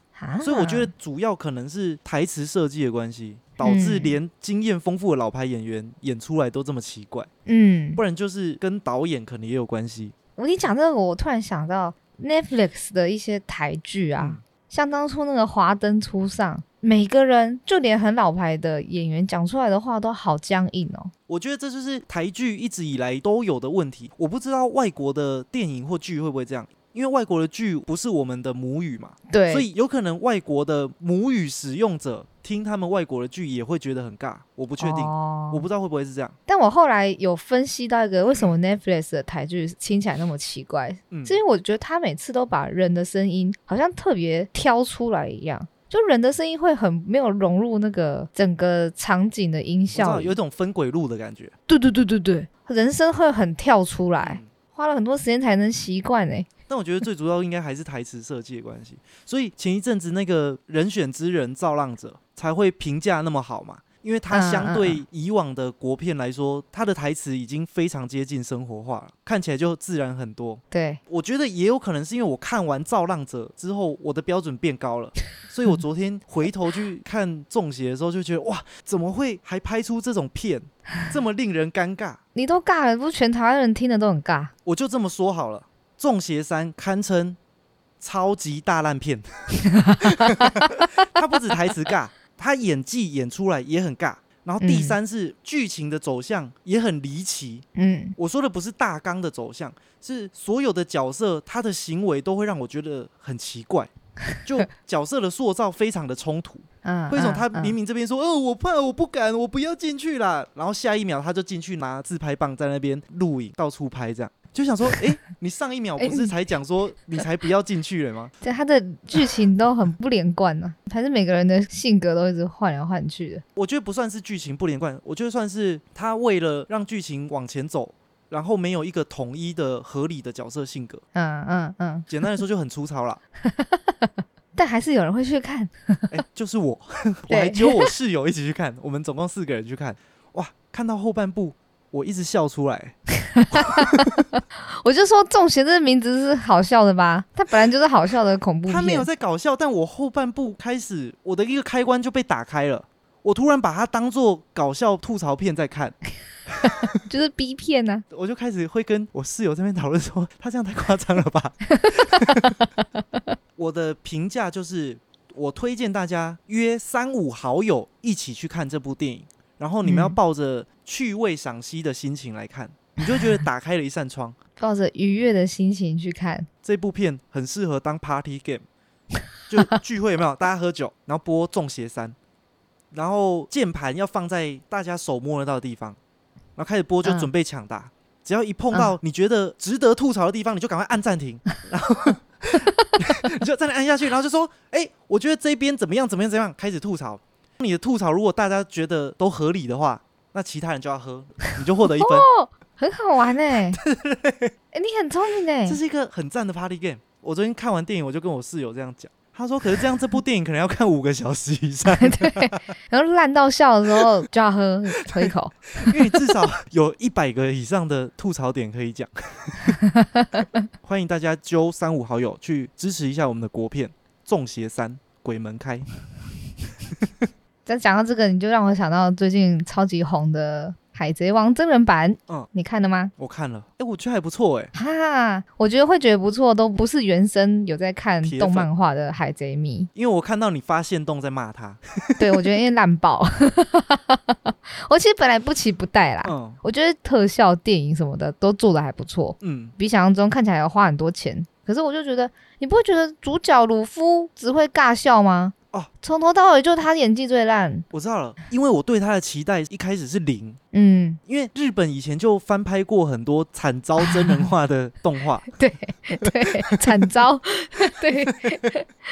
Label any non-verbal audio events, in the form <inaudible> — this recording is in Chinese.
啊，所以我觉得主要可能是台词设计的关系，导致嗯连经验丰富的老牌演员演出来都这么奇怪，嗯不，然就是跟导演可能也有关系我跟你讲这个，我突然想到 Netflix 的一些台剧啊，嗯像当初那个《华灯初上》，每个人就连很老牌的演员讲出来的话都好僵硬哦。我觉得这就是台剧一直以来都有的问题。我不知道外国的电影或剧会不会这样，因为外国的剧不是我们的母语嘛，对，所以有可能外国的母语使用者听他们外国的剧也会觉得很尬。我不确定，哦我不知道会不会是这样。但我后来有分析到一个，为什么 Netflix 的台剧听起来那么奇怪，嗯是因为我觉得他每次都把人的声音好像特别挑出来一样，就人的声音会很没有融入那个整个场景的音我知效道里，有一种分轨路的感觉。对对对对对，人声会很跳出来。嗯花了很多时间才能习惯哎。但我觉得最主要应该还是台词设计的关系，所以前一阵子那个人选之人造浪者才会评价那么好嘛，因为它相对以往的国片来说，它的台词已经非常接近生活化了，看起来就自然很多。对，我觉得也有可能是因为我看完《造浪者》之后，我的标准变高了，所以我昨天回头去看《中邪》的时候，就觉得哇，怎么会还拍出这种片，这么令人尴尬？你都尬了，不是全台湾人听的都很尬。我就这么说好了，《中邪三》堪称超级大烂片， <laughs> 他不止台词尬，他演技演出来也很尬。然后第嗯三是剧情的走向也很离奇，嗯，我说的不是大纲的走向，是所有的角色他的行为都会让我觉得很奇怪，就角色的塑造非常的冲突。嗯，为什么他嗯明明这边说，哦，我怕，我不敢，我不要进去啦，然后下一秒他就进去拿自拍棒在那边录影，到处拍这样。就 <laughs> 想说，诶，你上一秒不是才讲说你才不要进去了吗？对他的剧情都很不连贯 <laughs> 呢、还是每个人的性格都一直换来换去的。我觉得不算是剧情不连贯，我觉得算是他为了让剧情往前走，然后没有一个统一的合理的角色性格。嗯嗯嗯，简单来说就很粗 <laughs> 糙啦。但还是有人会去 <laughs> 看。哎、就是我， <laughs> 我对还揪我室友一起去看，我们总共四个人去看，哇，看到后半部我一直笑出来，我就说《中邪》这个名字是好笑的吧？它本来就是好笑的恐怖片。他没有在搞笑，但我后半部开始我的一个开关就被打开了，我突然把它当做搞笑吐槽片在看，就是 B 片啊呢、我就开始会跟我室友这边讨论说，他这样太夸张了吧？我的评价就是，我推荐大家约三五好友一起去看这部电影，然后你们要嗯抱着趣味赏析的心情来看，你就会觉得打开了一扇窗。抱着愉悦的心情去看。这部片很适合当 party game，就聚会有没有？大家喝酒，然后播《中邪三》，然后键盘要放在大家手摸得到的地方，然后开始播就嗯准备抢答。只要一碰到你觉得值得吐槽的地方，你就赶快按暂停，然后 <laughs> 你就暂停按下去，然后就说：“哎、我觉得这边怎么样，怎么样，怎么样。”开始吐槽。你的吐槽如果大家觉得都合理的话，那其他人就要喝，你就获得一分。很好玩 <laughs> 哎、欸，你很聪明哎、这是一个很赞的 party game。我昨天看完电影，我就跟我室友这样讲，他说：“可是这样，这部电影可能要看五个小时以上，然后烂到笑的时候就要喝喝一 <laughs> 口，因为你至少有一百个以上的吐槽点可以讲。” <laughs> 欢迎大家揪三五好友去支持一下我们的国片《中邪三》。鬼门开，但讲到这个，你就让我想到最近超级红的《海贼王》真人版，嗯你看了吗？我看了，哎、我觉得还不错、哎，哈，我觉得会觉得不错，都不是原生有在看铁粉动漫画的海贼迷。因为我看到你发现洞在骂他，对，我觉得因为烂爆， <laughs> 我其实本来不期不待啦。嗯我觉得特效、电影什么的都做的还不错，嗯，比想象中看起来要花很多钱。可是我就觉得，你不会觉得主角鲁夫只会尬笑吗？哦，从头到尾就他演技最烂。我知道了，因为我对他的期待一开始是零，嗯，因为日本以前就翻拍过很多惨遭真人化的动画，对，惨遭， <laughs> 对，